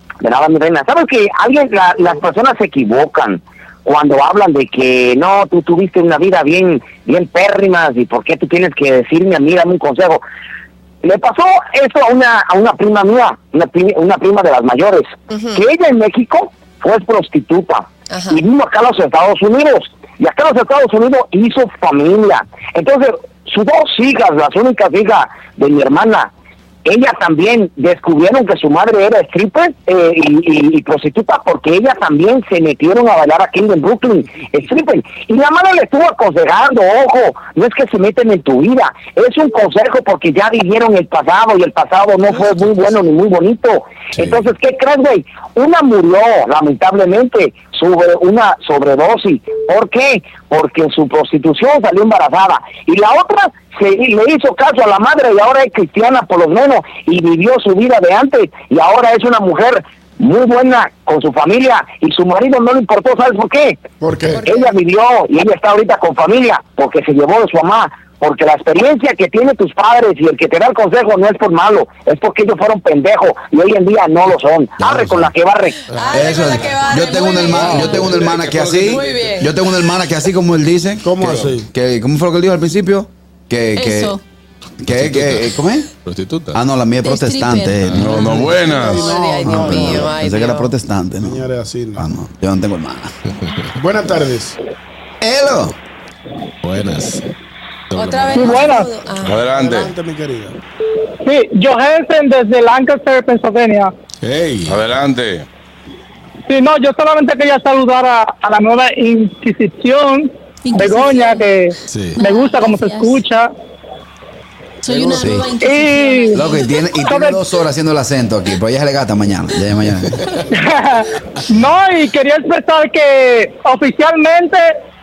De nada, mi reina. ¿Sabes qué? Alguien, la- las personas se equivocan cuando hablan de que no, tú tuviste una vida bien, bien pérrimas y por qué tú tienes que decirme a mí, dame un consejo. Le pasó eso a una, a una prima mía, una, pri- una prima de las mayores, que ella en México fue prostituta Ajá. y vino acá a los Estados Unidos. Y acá en los Estados Unidos hizo familia. Entonces, sus dos hijas, las únicas hijas de mi hermana, ella también descubrieron que su madre era stripper eh, y, y- y prostituta porque ella también se metieron a bailar aquí en Brooklyn, stripper. Y la madre le estuvo aconsejando, ojo, no es que se meten en tu vida, es un consejo porque ya vivieron el pasado y el pasado no fue muy bueno ni muy bonito. Entonces, ¿qué crees, güey? Una murió, lamentablemente, sobre una sobredosis. ¿Por qué? Porque en su prostitución salió embarazada. Y la otra se, le hizo caso a la madre y ahora es cristiana por lo menos y vivió su vida de antes y ahora es una mujer muy buena con su familia y su marido no le importó, ¿sabes por qué? Porque Ella vivió y ella está ahorita con familia porque se llevó de su mamá. Porque la experiencia que tienen tus padres y el que te da el consejo no es por malo, es porque ellos fueron pendejos y hoy en día no lo son. Arre con la que barre. Ay, Eso con Ah, la es. que barre, yo tengo muy una hermana, bien. yo tengo una hermana que así, Muy bien. yo tengo una hermana que así como él dice, ¿Cómo que- así? que cómo fue lo que él dijo al principio? Que Eso. que que, que ¿cómo es? Prostituta. Ah, no, la mía es De protestante. stripper. No, no, buenas. Ay, ay, No, Dios perdón, mío, ay, pensé que era Dios. protestante, ¿no? señores, así no. Ah, no, yo no tengo hermana. Buenas tardes. Hello. Buenas. Otra vez. Sí, buenas. Ah, Adelante. Adelante, mi querida. Sí, Johansen desde Lancaster, Pennsylvania. Hey. Adelante. Sí, no, yo solamente quería saludar a, a la nueva Inquisición, Inquisición. Begoña, que Sí. me gusta cómo se Gracias. escucha. Soy una Sí. nueva Y, inquisición. Loco, y tiene, y tiene dos horas haciendo el acento aquí, pero ella se le gata mañana. Ya es mañana. no, y quería expresar que oficialmente